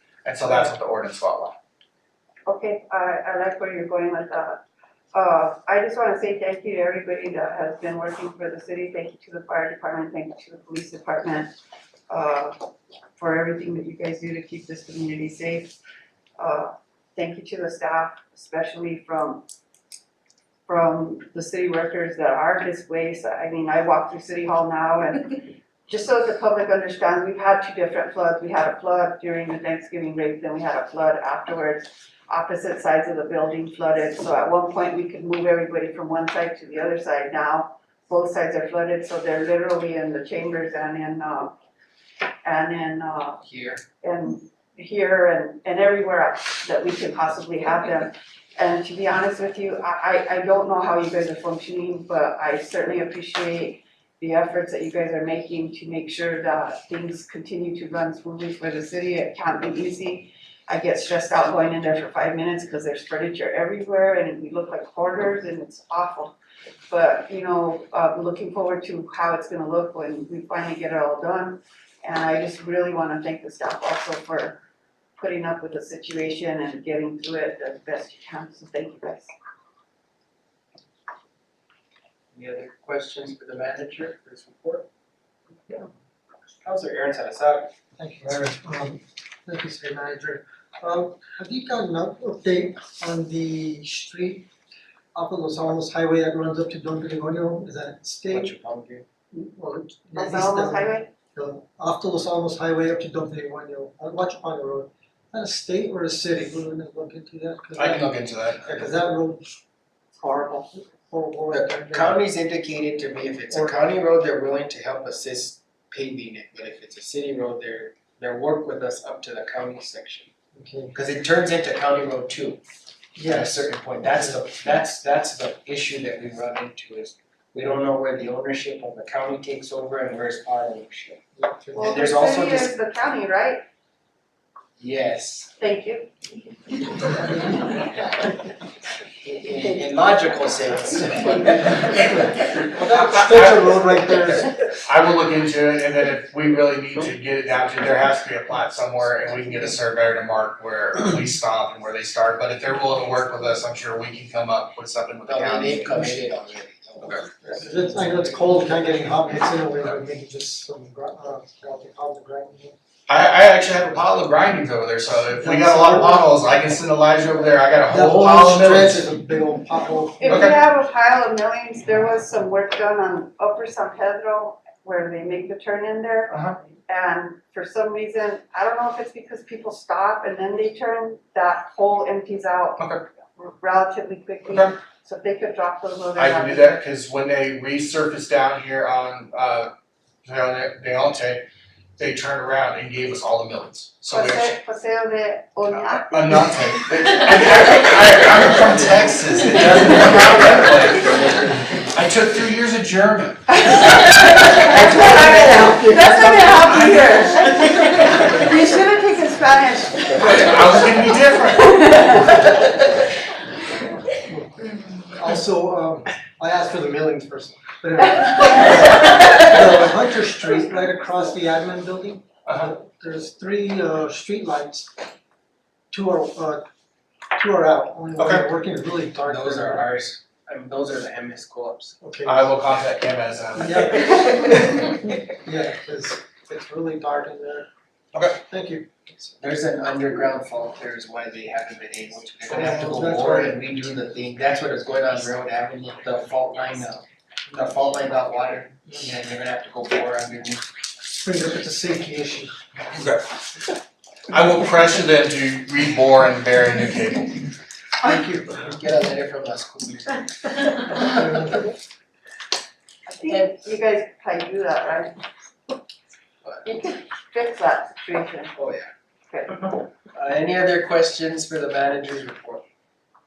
And so that's what the ordinance will outline. Okay, I, I like where you're going with that. Uh, I just wanna say thank you to everybody that has been working for the city, thank you to the fire department, thank you to the police department, uh, for everything that you guys do to keep this community safe. Uh, thank you to the staff, especially from, from the city workers that are displaced, I mean, I walk through city hall now and just so that the public understands, we've had two different floods, we had a flood during the Thanksgiving break, then we had a flood afterwards opposite sides of the building flooded, so at one point we could move everybody from one side to the other side now. Both sides are flooded, so they're literally in the chambers and in, uh, and in, uh, Here. and here and, and everywhere else that we could possibly have them. And to be honest with you, I, I, I don't know how you guys are functioning, but I certainly appreciate the efforts that you guys are making to make sure that things continue to run smoothly for the city. It can't be easy. I get stressed out going in there for five minutes because there's furniture everywhere and we look like hoarders and it's awful. But, you know, uh, looking forward to how it's gonna look when we finally get it all done. And I just really wanna thank the staff also for putting up with the situation and getting through it the best you can, so thank you guys. Any other questions for the manager for his report? Yeah. Counselor Aaron's had us out. Thank you, Eric. Um, thank you, City Manager. Um, have you gotten an update on the street off of Los Alamos Highway that runs up to Don Gregorio? Is that state? Bunch of pumpkin. Well, at Los least Alamos the- Highway, the- Uh, off the Los Alamos Highway up to Don Gregorio, Uh, on Huachapano Road. Is that a state or a city? We're gonna look into that, cause I can that, look into that. yeah, 'cause that road's it's horrible. horrible right The there. county's indicated to me if it's a county road, they're willing to help assist paving it, but if it's a city road, they're, they'll work with us up to the county section. Okay, Cause it turns into county road two at a yes, certain point, that's the, that's, that's the issue that we run into is we don't know where the ownership of the county takes over and where's our ownership. okay. Well, the there's also city this- is the county, right? Yes. Thank you. in in in logical sense. Well, that's, that's a road right there. I will look into it, and then if we really need to get it down to, there has to be a plat somewhere, and we can get a surveyor to mark where we stop and where they start, but if they're willing to work with us, I'm sure we can come up with something with the No, county. they've committed already. Yeah, 'cause it's, I know it's cold, kind of getting hot, it's in a way where maybe just some, gr- uh, melting on the ground. I, I actually have a pile of grindings over there, so if we got a lot of potholes, I can send Elijah over there, I got a That whole whole pile of stretch millings. is a big old pothole. If you Okay. have a pile of millions, there was some work done on Upper San Pedro where they make the turn in there. Uh-huh. And for some reason, I don't know if it's because people stop and then they turn, that hole empties out Okay. relatively quickly. Okay. So if they could drop those over I can do there. that, cause when they resurfaced down here on, uh, Leone- Leonte, they turned around and gave us all the millings, so we actually. Paseo, Paseo de Oñate. I'm not Texas. I, am from Texas. It doesn't work out that way. I took three years of German. That's what I meant, that's what I I happened here. You should have taken Spanish. was gonna be different. Also, um, I asked for the millings first, but anyway. The Hunter Street, right across the admin building, Uh-huh. there's three, uh, streetlights. Two are, uh, two are out, only one Okay. is working really dark. Those are ours, I mean, those are the MS co-ops. Okay. I will contact him as um, Yeah, yeah, 'cause it's really dark in there. Okay. Thank you. There's an underground fault, there's why they haven't been able to, they're gonna have to go That's bore right. and redo the thing, that's what is going on Railroad Avenue, the fault line, uh, the fault line got water, and they're gonna have to go bore underneath. Brings up, it's a safety issue. I will pressure them to rebore and bury a new cable. Thank you. Get a letter from us, cool. I think you guys probably do that, right? You could fix that situation. Oh, yeah. Uh, any other questions for the manager's report?